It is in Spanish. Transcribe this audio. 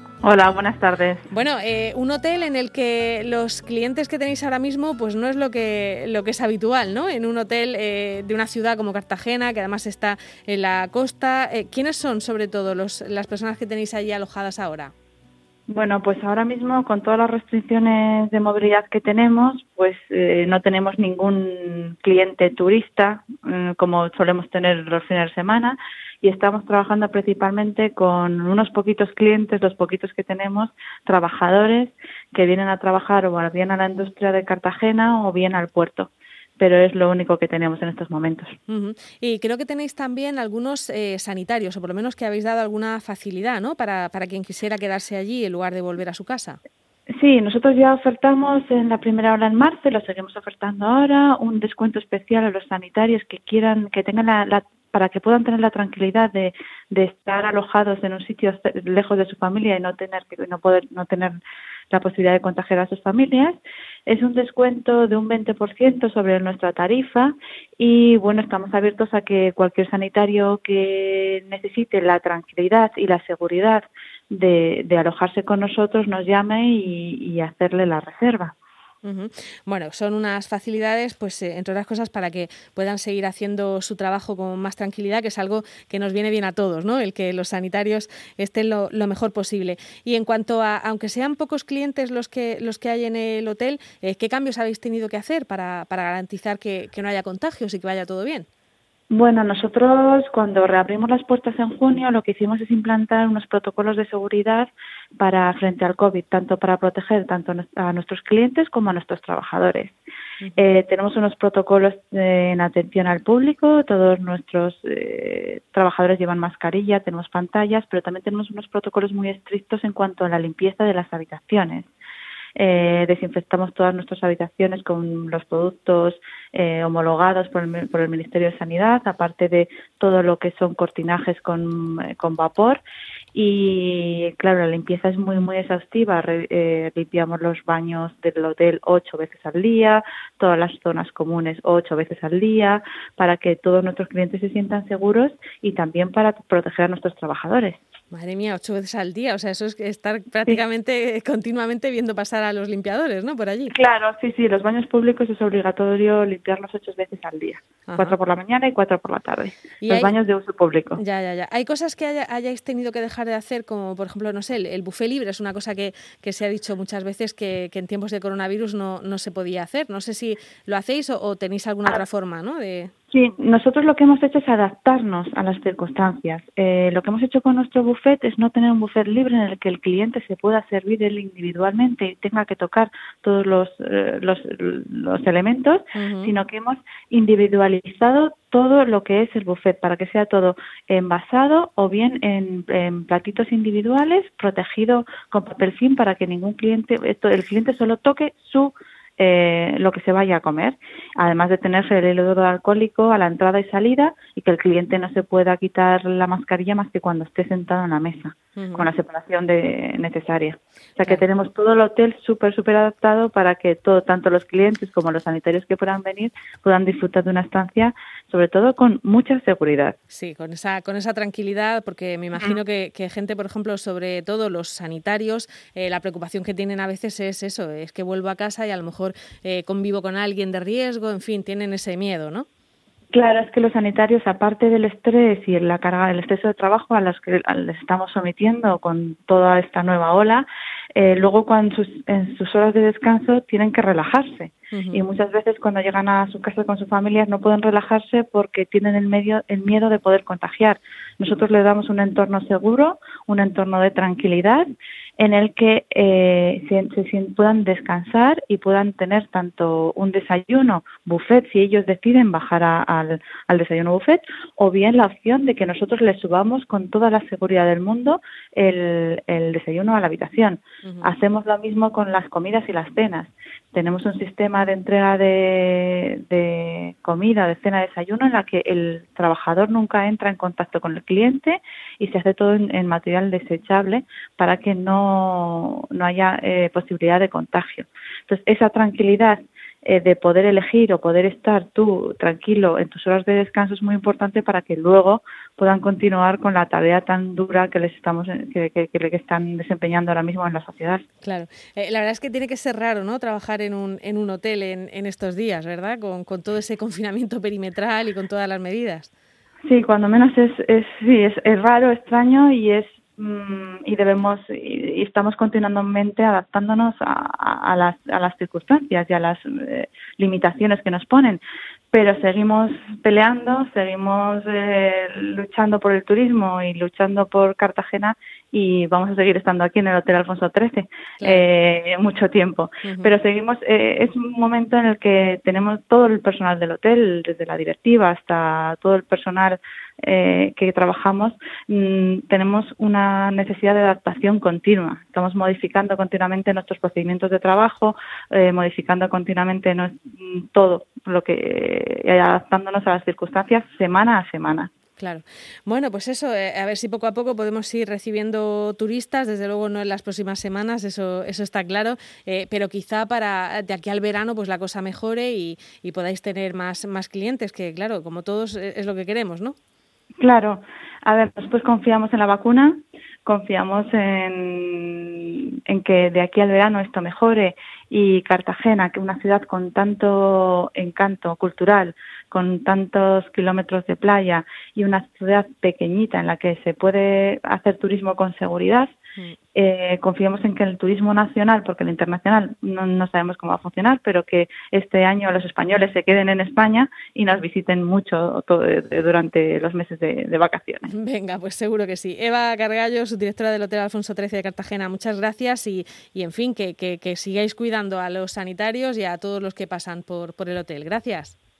Hola, buenas tardes. Bueno, eh, un hotel en el que los clientes que tenéis ahora mismo, pues no es lo que, lo que es habitual, ¿no? En un hotel eh, de una ciudad como Cartagena, que además está en la costa. Eh, ¿Quiénes son, sobre todo, los, las personas que tenéis allí alojadas ahora? Bueno, pues ahora mismo con todas las restricciones de movilidad que tenemos, pues no tenemos ningún cliente turista como solemos tener los fines de semana, y estamos trabajando principalmente con unos poquitos clientes, los poquitos que tenemos, trabajadores que vienen a trabajar o bien a la industria de Cartagena o bien al puerto pero es lo único que tenemos en estos momentos. Y creo que tenéis también algunos eh, sanitarios, o por lo menos que habéis dado alguna facilidad ¿no? para, para quien quisiera quedarse allí en lugar de volver a su casa. Sí, nosotros ya ofertamos en la primera hora en marzo y lo seguimos ofertando ahora, un descuento especial a los sanitarios que quieran, que tengan la, para que puedan tener la tranquilidad de, estar alojados en un sitio lejos de su familia y no tener no poder no tener la posibilidad de contagiar a sus familias. Es un descuento de un 20% sobre nuestra tarifa y bueno, estamos abiertos a que cualquier sanitario que necesite la tranquilidad y la seguridad de, alojarse con nosotros nos llame y hacerle la reserva. Bueno, son unas facilidades, pues eh, entre otras cosas, para que puedan seguir haciendo su trabajo con más tranquilidad, que es algo que nos viene bien a todos, ¿no? El que los sanitarios estén lo, mejor posible. Y en cuanto a, aunque sean pocos clientes los que los que hay en el hotel, eh, ¿qué cambios habéis tenido que hacer para, para garantizar que no haya contagios y que vaya todo bien? Bueno, nosotros cuando reabrimos las puertas en junio lo que hicimos es implantar unos protocolos de seguridad para frente al COVID, tanto para proteger tanto a nuestros clientes como a nuestros trabajadores. Eh, tenemos unos protocolos en atención al público, todos nuestros eh, trabajadores llevan mascarilla, tenemos pantallas, pero también tenemos unos protocolos muy estrictos en cuanto a la limpieza de las habitaciones. Eh, desinfectamos todas nuestras habitaciones con los productos eh, homologados por el, por el, Ministerio de Sanidad, aparte de todo lo que son cortinajes con, eh, con vapor. Y claro, la limpieza es muy, muy exhaustiva. limpiamos los baños del hotel ocho veces al día, todas las zonas comunes ocho veces al día, para que todos nuestros clientes se sientan seguros y también para proteger a nuestros trabajadores. Madre mía, ocho veces al día, o sea, eso es estar prácticamente continuamente viendo pasar a los limpiadores, ¿no? Por allí. Claro, sí, sí, los baños públicos es obligatorio limpiarlos ocho veces al día, cuatro por la mañana y cuatro por la tarde. los baños de uso público. Ya, ya, ya. ¿Hay cosas que hayáis tenido que dejar de hacer, como por ejemplo, no sé, el, buffet libre es una cosa que, que, se ha dicho muchas veces que, que en tiempos de coronavirus no, no, se podía hacer. No sé si lo hacéis o, tenéis alguna otra forma, ¿no? De... Sí, nosotros lo que hemos hecho es adaptarnos a las circunstancias. Eh, lo que hemos hecho con nuestro buffet es no tener un buffet libre en el que el cliente se pueda servir él individualmente y tenga que tocar todos los, eh, los, elementos, sino que hemos individualizado todo lo que es el buffet para que sea todo envasado o bien en, en platitos individuales, protegido con papel film para que ningún cliente, el cliente solo toque su eh, lo que se vaya a comer, además de tener el helado alcohólico a la entrada y salida y que el cliente no se pueda quitar la mascarilla más que cuando esté sentado en la mesa, con la separación de, necesaria. O sea que tenemos todo el hotel súper, súper adaptado para que todo, tanto los clientes como los sanitarios que puedan venir puedan disfrutar de una estancia, sobre todo con mucha seguridad. Sí, con esa, con esa tranquilidad, porque me imagino que, gente, por ejemplo, sobre todo los sanitarios, eh, la preocupación que tienen a veces es eso, es que vuelvo a casa y a lo mejor eh, convivo con alguien de riesgo, en fin, tienen ese miedo, ¿no? Claro, es que los sanitarios, aparte del estrés y la carga del exceso de trabajo a los que les estamos sometiendo con toda esta nueva ola, eh, luego cuando en sus horas de descanso tienen que relajarse. Y muchas veces cuando llegan a su casa con sus familias no pueden relajarse porque tienen el, medio, el miedo de poder contagiar. Nosotros les damos un entorno seguro, un entorno de tranquilidad en el que eh, se, puedan descansar y puedan tener tanto un desayuno buffet si ellos deciden bajar al, desayuno buffet o bien la opción de que nosotros les subamos con toda la seguridad del mundo el, desayuno a la habitación. Hacemos lo mismo con las comidas y las cenas tenemos un sistema de entrega de, de, comida, de cena, de desayuno, en la que el trabajador nunca entra en contacto con el cliente y se hace todo en, material desechable para que no, no haya eh, posibilidad de contagio. Entonces, esa tranquilidad eh, de poder elegir o poder estar tú tranquilo en tus horas de descanso es muy importante para que luego puedan continuar con la tarea tan dura que les estamos que, que, que están desempeñando ahora mismo en la sociedad. Claro, eh, la verdad es que tiene que ser raro, ¿no? Trabajar en un, en un hotel en, en estos días, ¿verdad? Con, con todo ese confinamiento perimetral y con todas las medidas. Sí, cuando menos es, es sí, es, es raro, extraño y es y debemos y, estamos continuamente adaptándonos a, a, las, a las circunstancias y a las eh, limitaciones que nos ponen. Pero seguimos peleando, seguimos eh, luchando por el turismo y luchando por Cartagena y vamos a seguir estando aquí en el Hotel Alfonso XIII eh, mucho tiempo. Pero seguimos, eh, es un momento en el que tenemos todo el personal del hotel, desde la directiva hasta todo el personal eh, que trabajamos, mm, tenemos una necesidad de adaptación continua. Estamos modificando continuamente nuestros procedimientos de trabajo, eh, modificando continuamente no, todo lo que eh, adaptándonos a las circunstancias semana a semana. Claro. Bueno, pues eso, eh, a ver si poco a poco podemos ir recibiendo turistas, desde luego no en las próximas semanas, eso, eso está claro, eh, pero quizá para de aquí al verano pues la cosa mejore y, podáis tener más, más clientes, que claro, como todos es lo que queremos, ¿no? Claro. A ver, después confiamos en la vacuna, confiamos en, en que de aquí al verano esto mejore y Cartagena, que es una ciudad con tanto encanto cultural, con tantos kilómetros de playa y una ciudad pequeñita en la que se puede hacer turismo con seguridad. Eh, confiamos en que el turismo nacional, porque el internacional no, sabemos cómo va a funcionar, pero que este año los españoles se queden en España y nos visiten mucho todo, durante los meses de, vacaciones. Venga, pues seguro que sí. Eva Cargallo, subdirectora del Hotel Alfonso XIII de Cartagena, muchas gracias y, y en fin, que, que, que sigáis cuidando a los sanitarios y a todos los que pasan por, por el hotel. Gracias.